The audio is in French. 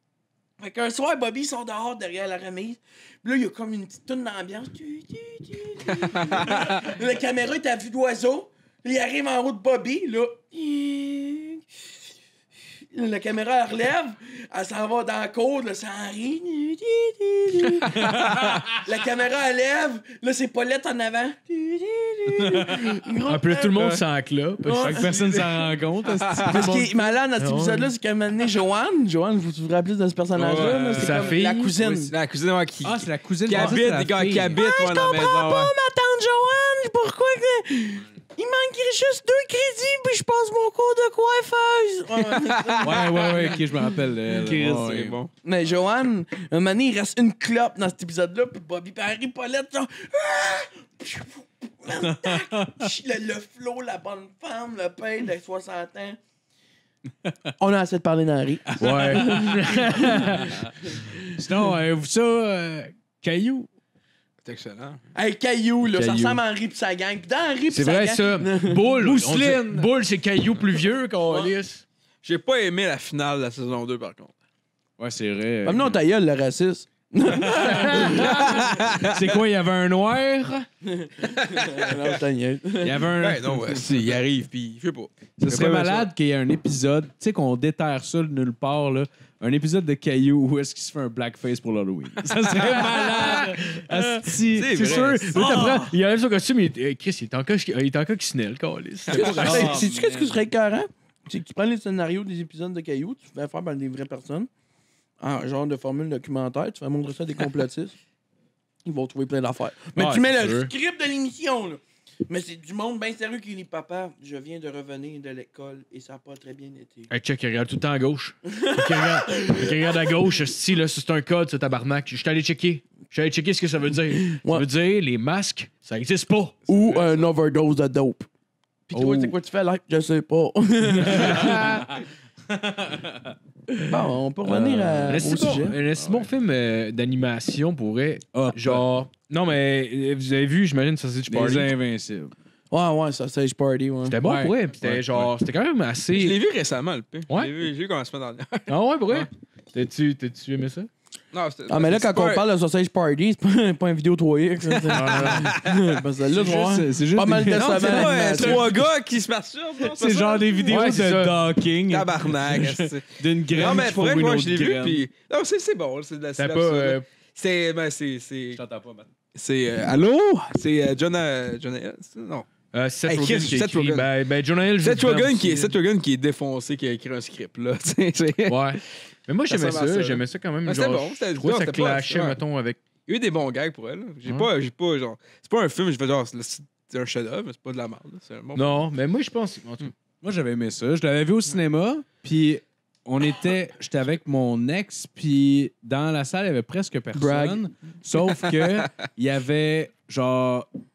Fait qu'un soir, Bobby sort dehors derrière la remise. Puis là, il y a comme une petite toune d'ambiance. La caméra est à vue d'oiseau. Il arrive en haut de Bobby, là. La caméra elle relève, elle s'en va dans la cour, là, ça en rit. la caméra elle lève, là c'est Paulette en avant. Un peu tout le monde s'enclope. Fait que personne s'en rend compte. est-ce que Mais ce qui est malade dans cet Ah épisode-là, c'est qu'à un moment donné, Joanne, Joanne, vous vous rappelez de ce personnage-là? C'est sa comme fille. La cousine. Oui, c'est la cousine ouais, qui, Ah, c'est la cousine qui je que habite, qui dans la maison. Oh, ouais. ma tante Joanne, pourquoi que... Il manquerait juste deux crédits, puis je passe mon cours de coiffeuse. Ouais, Ouais, ouais, ouais, ok, je me rappelle. elle. Chris, Ouais, c'est ouais. bon. Mais Joanne, un moment donné, il reste une clope dans cet épisode-là, puis Bobby Perry, Paulette, genre. Le, le flow, la bonne femme, le père de 60 ans. On a assez de parler d'Henri. Ouais. Sinon, euh, vous ça, euh, Caillou. C'est excellent. Hey, Caillou, là, ça Caillou. ressemble à Henri pis sa gang. Puis dans Henri pis C'est sa vrai, gang. ça. Boule. on Mousseline. dit- Boule, c'est caillou plus vieux qu'on lisse. J'ai pas aimé la finale de la saison 2, par contre. Ouais, c'est vrai. Même non, ta gueule, le raciste. C'est quoi, il y avait un noir? non. Il y avait un. Ouais, non, ouais, si, il arrive, puis je sais pas. Ce serait malade qu'il y ait un épisode, tu sais, qu'on déterre ça de nulle part, là. Un épisode de Caillou où est-ce qu'il se fait un blackface pour l'Halloween. Ça serait malade! Asti. C'est sûr? t'apprends, il enlève son costume, il est, euh, Chris, il est encore, il est encore Kisnell, câlisse. Hey, Ah, Sais-tu qu'est-ce que man. serait écœurant? C'est que tu prends les scénarios des épisodes de Caillou, tu fais faire par des vraies personnes, en genre de formule documentaire, tu fais montrer ça à des complotistes. Ils vont trouver plein d'affaires. Mais Ouais, tu mets c'est le sûr. script de l'émission, là. Mais c'est du monde bien sérieux qui dit Papa, je viens de revenir de l'école et ça n'a pas très bien été. Hey, check, il regarde tout le temps à gauche. Qu'il regarde, regarde à gauche, si là, c'est un code, ce tabarnak. Je suis allé checker. Je suis allé checker ce que ça veut dire. Ça Ouais. veut dire, les masques, ça existe pas. Ou un overdose de dope. Puis toi, Oh. c'est quoi tu fais là? Je sais pas. bon, on peut revenir à, Un au si bon, sujet. un si bon film euh, d'animation pourrait. Hop. Genre. Non, mais euh, vous avez vu, j'imagine, Sausage Party. Les Invincibles. Ouais, ouais, ça, Sage Party, ouais. C'était bon Ouais. pour eux. C'était Ouais, genre. C'était quand même Je l'ai assez. vu récemment, le P. Ouais. Je l'ai vu, j'ai vu comme la semaine dernière. Ah ouais, pour vrai? T'as-tu aimé ça? Non, Ah, mais là, quand on parle de Sausage Party, c'est pas, pas une vidéo 3X. là, c'est- juste- c'est juste pas mal de c'est euh, trois gars qui se masturbent, non? C'est genre des vidéos Ouais, de docking Tabarnak. d'une graine Non, mais pour vrai, moi, je l'ai vu, puis. Non, c'est c'est bon, c'est de la c'est euh, C'est. Ben, c'est. C'est. J'entends pas, Matt. C'est. euh, Allô? C'est euh, John. euh, John Non. Euh, Seth Hey, Rogen Chris, qui a Seth écrit. Rogen. Ben, ben, Jonah Hill. Seth joue dedans Rogen, qui est, aussi, Seth Rogen qui est défoncé, qui a écrit un script, là. Ouais. Mais moi, j'aimais ça. ça, J'aimais ça quand même. Mais c'était bon, c'était- ça pas- clashait, mettons, avec. Il y a eu des bons gags pour elle. J'ai Ouais. pas. J'ai pas, genre. C'est pas un film, je fais genre. c'est- un chef-d'œuvre, mais c'est pas de la merde. là. C'est un bon Non, mais moi, je pense. en tout cas, Moi, j'avais aimé ça. Je l'avais vu au cinéma, puis on était... J'étais avec mon ex, puis dans la salle, il y avait presque personne. Brag. Sauf que il y avait, genre,